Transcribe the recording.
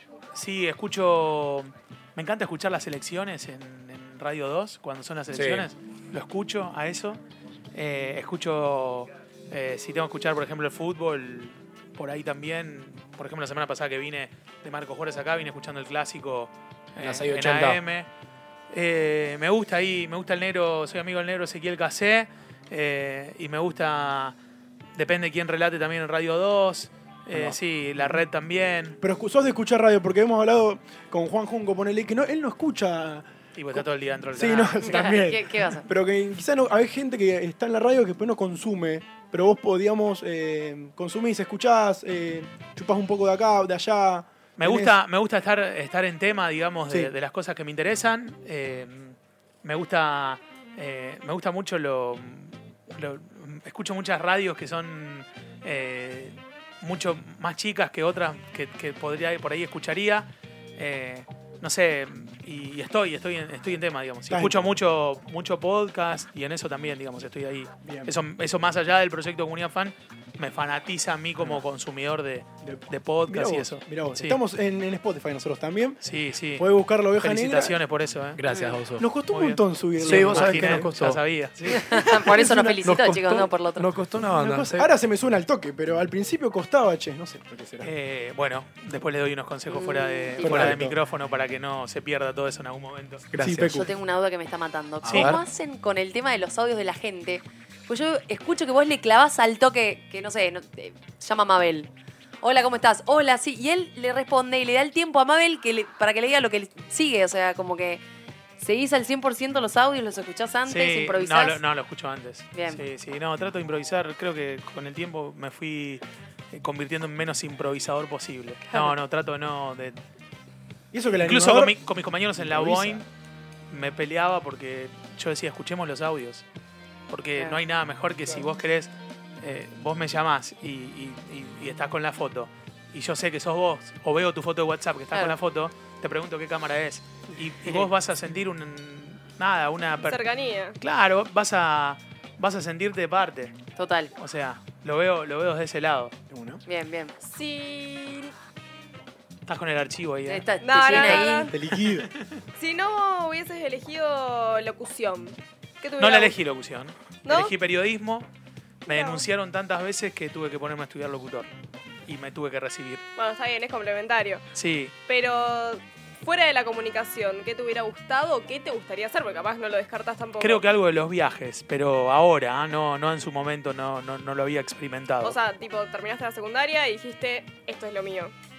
Sí, escucho me encanta escuchar las elecciones en, en Radio 2 cuando son las Sí. elecciones, lo escucho a eso. Eh, escucho eh, si tengo que escuchar, por ejemplo, el fútbol por ahí también, por ejemplo, la semana pasada que vine de Marcos Juárez acá, vine escuchando el clásico En eh, la en 680. AM. Eh, me gusta ahí, me gusta el negro, soy amigo del negro Ezequiel Casé. eh, y me gusta, depende quién relate también en Radio 2. eh, sí, la red también. Pero escu- sos de escuchar radio, porque hemos hablado con Juan Junco, ponele que no, él no escucha. Y pues está todo el día dentro del Sí, no, canal. también. ¿Qué- qué vas a hacer? Pero que quizás no, hay gente que está en la radio que después no consume, pero vos podíamos eh, consumís, escuchás, eh, chupás un poco de acá, de allá. Me tenés- gusta, me gusta estar, estar en tema, digamos, de, Sí. de las cosas que me interesan. Eh, me gusta. eh, me gusta mucho lo, lo- Escucho muchas radios que son eh, mucho más chicas que otras que, que podría por ahí escucharía. Eh, no sé, y, y estoy, estoy en, estoy en tema, digamos. Y Está en escucho tema. mucho, mucho podcast y en eso también, digamos, estoy ahí. Bien. Eso, eso más allá del proyecto Comunidad Fan, me fanatiza a mí como consumidor de, de podcast y Mirá vos, eso. mirá vos. Sí. Estamos en, en Spotify nosotros también. Sí, sí. Podés buscar la oveja negra. Felicitaciones por eso, ¿eh? Gracias, Oso. Nos costó Muy un montón subirlo. Sí, vos sabés que Imaginé, nos costó. ya sabía. por eso nos Nos felicito, costó- chicos, no por lo otro. Nos costó una Una banda. cosa- sí. Ahora se me suena al toque, pero al principio costaba, che, no sé por qué será. Eh, bueno, después le doy unos consejos fuera de, Mm, fuera de perfecto. micrófono para que no se pierda todo eso en algún momento. Yo tengo una duda que me está matando. A ¿Cómo ver. hacen con el tema de los audios de la gente? Pues yo escucho que vos le clavás al toque, que no sé, no- eh, llama Mabel. Hola, ¿cómo estás? Hola, sí. Y él le responde y le da el tiempo a Mabel que le- para que le diga lo que sigue. O sea, como que seguís al 100% los audios, los escuchás antes, Sí, improvisás. No, lo, no, lo escucho antes. Bien. Sí, sí, no, trato de improvisar. Creo que con el tiempo me fui eh, convirtiendo en menos improvisador posible. No, Claro. no, trato de no de... Y eso que el Incluso con, animador mi- con mis compañeros en la improvisa. Boeing me peleaba porque yo decía, escuchemos los audios. Porque Claro. no hay nada mejor que si vos querés, eh, vos me llamás y, y- y- y estás con la foto. Y yo sé que sos vos, o veo tu foto de WhatsApp que estás Claro. con la foto, te pregunto qué cámara es. Y, y vos vas a sentir un, nada, una per- Cercanía. Claro, vas a, vas a sentirte de parte. Total. O sea, lo veo, lo veo desde ese lado. Bien, bien. Si, Estás con el archivo ahí. ¿eh? Está- No, te no, llena no, ahí. no. te liquida. si no hubieses elegido locución, ¿qué No la tuvieras- elegí locución. ¿No? Elegí periodismo. Me denunciaron tantas veces que tuve que ponerme a estudiar locutor. Y me tuve que recibir. Bueno, está bien, es complementario. Sí. Pero fuera de la comunicación, ¿qué te hubiera gustado o qué te gustaría hacer? Porque capaz no lo descartas tampoco. Creo que algo de los viajes, pero ahora, ¿ah? no, no en su momento, no, no, no lo había experimentado. O sea, tipo, terminaste la secundaria y dijiste, esto es lo mío.